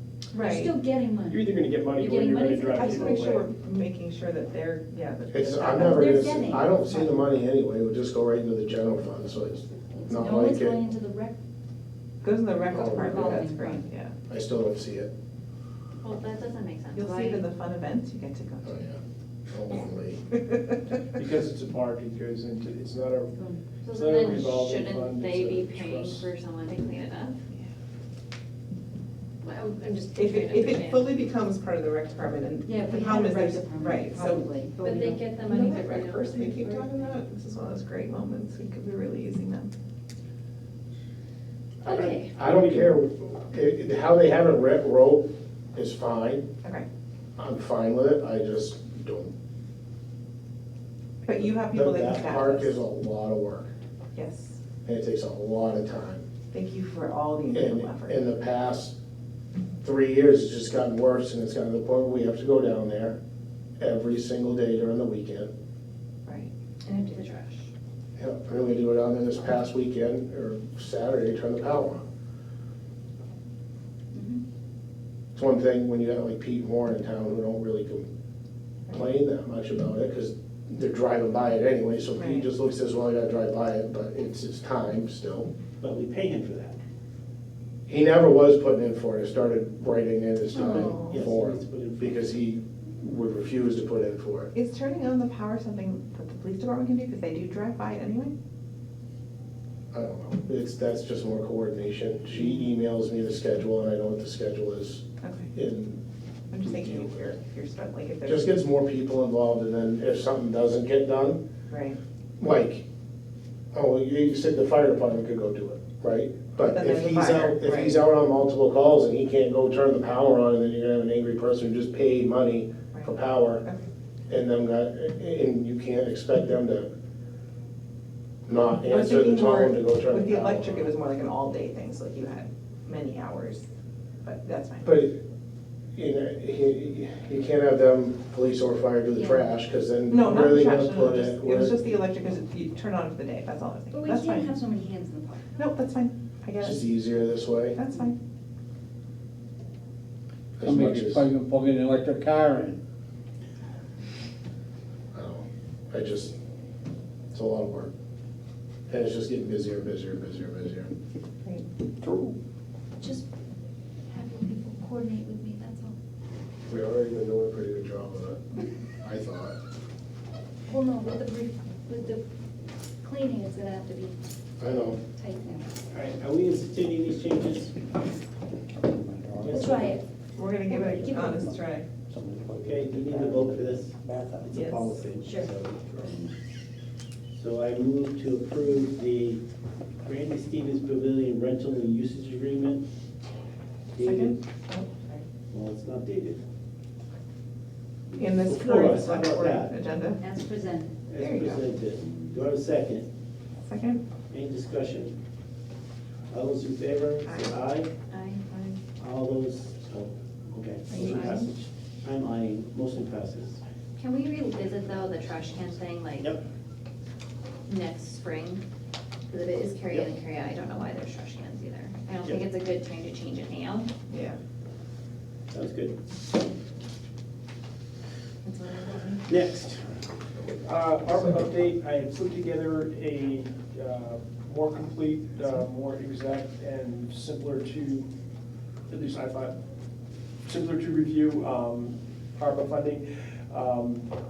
You're right. still getting money. You're either gonna get money You're or getting you're gonna money for- I drive just people wanna make sure away. we're making sure that they're, yeah. that- It's, I've never, They're even getting- seen- I don't see the money anyway, it would just go right into the general fund, so it's It's- not No one's like going it, into the rec, Goes in the rec Oh, department, that's revolving great, fund. yeah. I still don't see it. Well, that doesn't make sense. You'll see Why- it in the fun events you get to go Oh, yeah, hopefully. to. Because it's a park, it goes into, it's not a, So it's not a then revolving shouldn't fund, they be it's a paying trust. for someone to clean it up? Well, I'm I'm just trying If to it, if it understand. fully becomes part of the rec department and. yeah, if the we had problem a is rec there's- department, Right, so. probably. but But we they don't. get the You money know that that we rec don't person we pay keep for? talking about? This is one of those great moments, we could be really using them. Okay, I don't care, it- it- how they have it rent rope is fine, Okay, I'm fine with it, I just don't. but you have people that That can park is balance. a lot of work, Yes, and it takes a lot of time. thank you for all the And incredible in effort. the past three years, it's just gotten worse, and it's gotten to the point where we have to go down there every single day during the weekend. Right, and empty the trash. Yep, we're gonna do it down there this past weekend, or Saturday, turn the power on. Mhm. It's one thing when you got like Pete and Warren in town who don't really complain that much about it, because they're driving by it anyway, so Right. Pete just looks as well, I gotta drive by it, but it's his time still. But we pay him for that. He never was putting in for it, He started writing in his Oh. time Yes, for he needs to it, put in for it. because he would refuse to put in for it. is turning on the power something that the police department can do, because they do drive by it anyway? I don't know, it's, that's just more coordination. She Mm-hmm. emails me the schedule, and I know what the schedule is, Okay, and I'm just thinking if you're, if you're stuck, like if It there's. Just gets more people involved, and then if something doesn't get done, Right, like, oh, you- you said the fire department could go do it, right? But But then if the he's fire, out, if he's right. out on multiple calls and he can't go turn the power on, and then you're gonna have an angry person who just paid money for right. power, Okay. and them got, and you can't expect them to not I was answer the thinking more, tone to go turn the power on. with the electric, it was more like an all-day thing, so like you had many hours, but that's fine. But, you know, you, you can't have them, police or fire, do the Yeah. trash, cause then No, where not are the they trash, gonna no, no, put just, it? it Where- was just the electric, because you turn on for the day, that's all I was But thinking, we that's can't have fine. so many hands in the pot. Nope, that's fine, I It's get just it, easier this way. that's fine. As much Somebody's as- probably gonna plug an electric car in. I don't know. I just, it's a lot of work. And it's just getting busier, and busier, and busier, and busier. Great. True. Just having people coordinate with me, that's all. We already been doing a pretty good job of it, I thought. Well, no, with the, re- with the cleaning, it's gonna have to be I know. tight now. All right, are we instituting these changes? We'll try it. We're gonna give it an honest try. Okay, do you need to vote for this? It's a Yes. policy. Sure. so- So I move to approve the Randy Stevens Pavilion rental and usage agreement. dated- Second? Oh, sorry. Well, it's not dated. In this Before current us, how select about board that? agenda, As presented. As There you go. presented. Do I have a second? second? Any discussion? All those in favor, say aye. I, All those, oh, okay. Are you Motion aye? passage. I'm aye, motion passes. can we revisit though the trash can thing like Yep, next spring? Because if it is carry in and carry out, I don't know why there's trash cans either. I don't think Yep. it's a good time to change it now. Yeah. sounds good. That's what I'm thinking. Next, Uh, ARPA update, I have put together a uh, more complete, uh, more exact, and simpler to, at least I thought, simpler to review um, ARPA funding. Um,